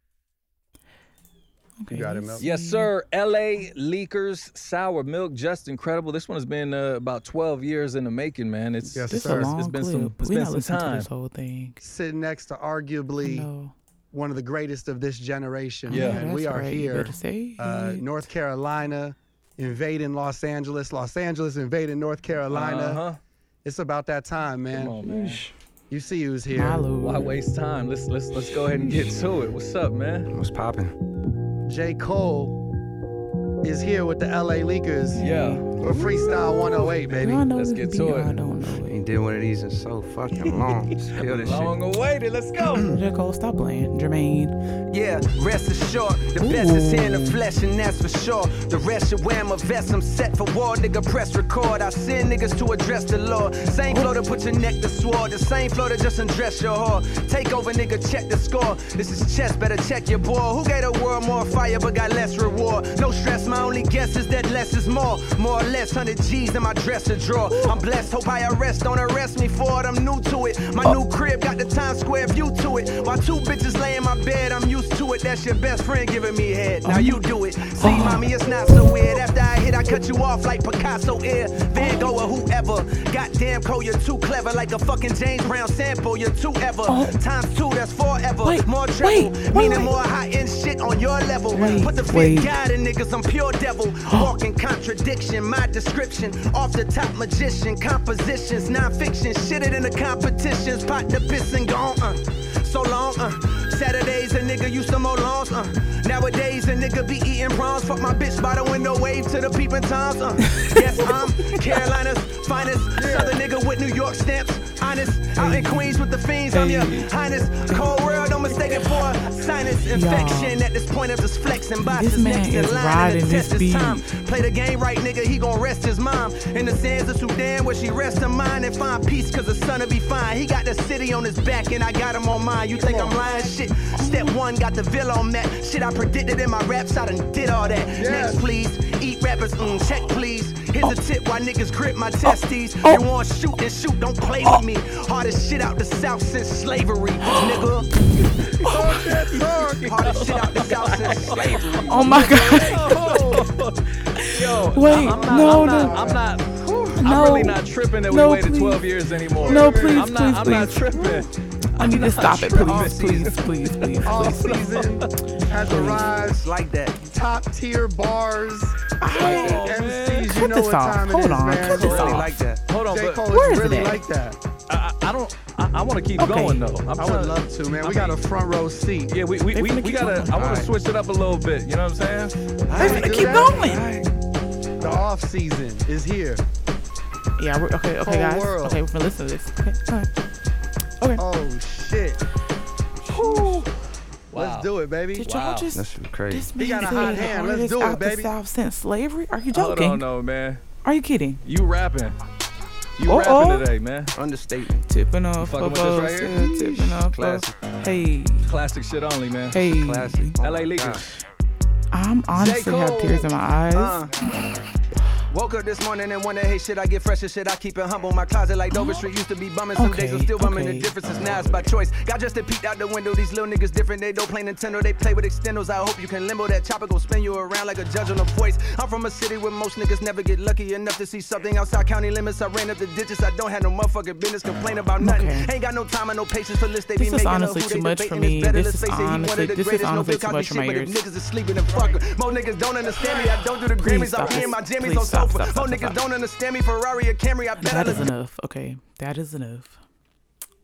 Okay. You got it, let's Mel. Yes, sir. LA Leakers Sour Milk, Justin Credible. This one has been uh, about 12 years in the making, man. It's Yes, This sir. a long it's been clip. some, it's we been not some listening to time. this whole thing. Sitting next to arguably one of the greatest of this generation. Yeah. and we are right. Here, better say uh. North Carolina, invading Los Angeles. Los Angeles invading North Carolina. Uh-huh. It's about that time, man. Come on, man. You see who's here. My lord. Why waste time? Let's let's let's go ahead and get to it. What's up, man? What's poppin'? J. Cole is here with the LA Leakers Yeah. for Freestyle 108, baby. Y'all know Let's get to it. y'all don't know Ain't did one of these in so fucking long. Spill this Long shit. awaited. Let's go. it. J. Cole, stop playing. Jermaine. Yeah, rest assured, the best is here in the flesh, and that's for sure. The rest should wear my vest, I'm set for war, nigga, press record. I send niggas to address the Lord. Same flow to put your neck to sword, the same flow to just undress your whore. Take over, nigga, check the score. This is chess, better check your boy. Who gave the world more fire but got less reward? No stress, my only guess is that less is more. More or less, 100 G's in my dresser drawer. I'm blessed, hope I arrest, don't arrest me for it, I'm new to it. My new crib got the Times Square view to it. While two bitches lay in my bed, I'm used to it. That's your best friend giving me head. Now you do it. See, mommy, it's not so weird. After I hit, I cut you off like Picasso air, Van Gogh or whoever. Goddamn, Cole, you're too clever, like a fucking James Brown sample. You're too ever. Oh. Times two, that's forever. Wait, more wait, wait, meaning wait. more high end shit on your level. Wait, Put the fear God in niggas, I'm pure devil. Walking contradiction, my description. Off the top magician, compositions, non-fiction. Shit it in the competitions. Pot the piss and gone, uh. So long, uh. Saturdays a nigga used to mow lawns, uh. Nowadays a nigga be eating prawns. Fuck my bitch by the window, wave to the peeping toms, uh. Yes, I'm Carolina's finest. Southern nigga with New York stamps. Honest, out in Queens with the fiends, I'm your highness. Cold world, don't for a sinus infection. At this point, I'm just flexing. Bosses man next in is line riding and the this test is beat. time. Play the game right, nigga, he gon' rest his mom. In the sands of Sudan, where she rests her mind and find peace, cause the son'll be fine. He got the city on his back, and I got him on mine. You think I'm lying? Shit. Step one, got the villa on that. Shit, I predicted in my raps, I done did all that. Next, please. Eat rappers, mm, check, please. Here's a tip why niggas grip my uh, testes. Uh, you want shoot and shoot, don't play uh. with me. Hardest shit out the South since slavery, nigga. Hardest shit out the South since slavery. Oh my god. Yo, Wait, I'm not, no, I'm no. not, I'm not, I'm No. really not tripping that we No, waited please. 12 years anymore. No, please, I'm not, please, I'm not tripping. I need to stop it, tripping. please, please, please, please, All please. season has arrived. Like that. Top tier bars. Ah, MCs, you Cut know this what off. time it Hold on. man. Cut this Really off. like that. Hold on, J. but Cole Where is is it really like that. I, I I don't. I, I want to keep Okay. going though. I'm I trying would love to, man. I we got a front row seat. Yeah, we we, we, we gotta. going. I want to switch it up a little bit. You know what I'm saying? They Alright, finna do keep that. going. The off season is here. Yeah, we're okay, okay, Whole guys. world. Okay, we're gonna listen to this. Okay, all right. Okay. Oh shit. Let's do it, baby. Did Wow. y'all just That shit crazy. this He man got a hot hand. Let's do it, out baby. The South since slavery? Are you joking? Hold joking? on, no man. Are you kidding? You rapping? You Uh-oh. rapping today, man? Understatement. Tipping off fucking a with this right here? yeah, tipping off a Classic. Hey, Classic shit only, man. hey. Classic. Oh LA my Lakers. I'm honestly have tears in my eyes. Uh. Woke up this morning and hey shit, I get fresh as shit. I keep it humble. My closet like Dover Street used to be bumming. Some days I'm Okay, still bumming. okay. The difference is now it's by choice. Got just a peeked out the window. These little niggas different. They don't play Nintendo. They play with extendos. I hope you can limbo. That chopper gon' spin you around like a judge on a voice. I'm from a city where most niggas never get lucky enough to see something outside county limits. I ran up the ditches. I don't have no motherfucking business. Complain about nothing. Okay. Ain't got no time and no patience for lists. They This be making honestly who too they much for me. This is face it, he one honestly- this is greatest. No too much for my ears. niggas is sleeping and fucking. More niggas don't understand me. I don't do the Grammys. I be in my jammies on stop, sofa. stop, stop, niggas stop. don't understand me. Ferrari or Camry. I bet I That is enough. Okay, that is enough.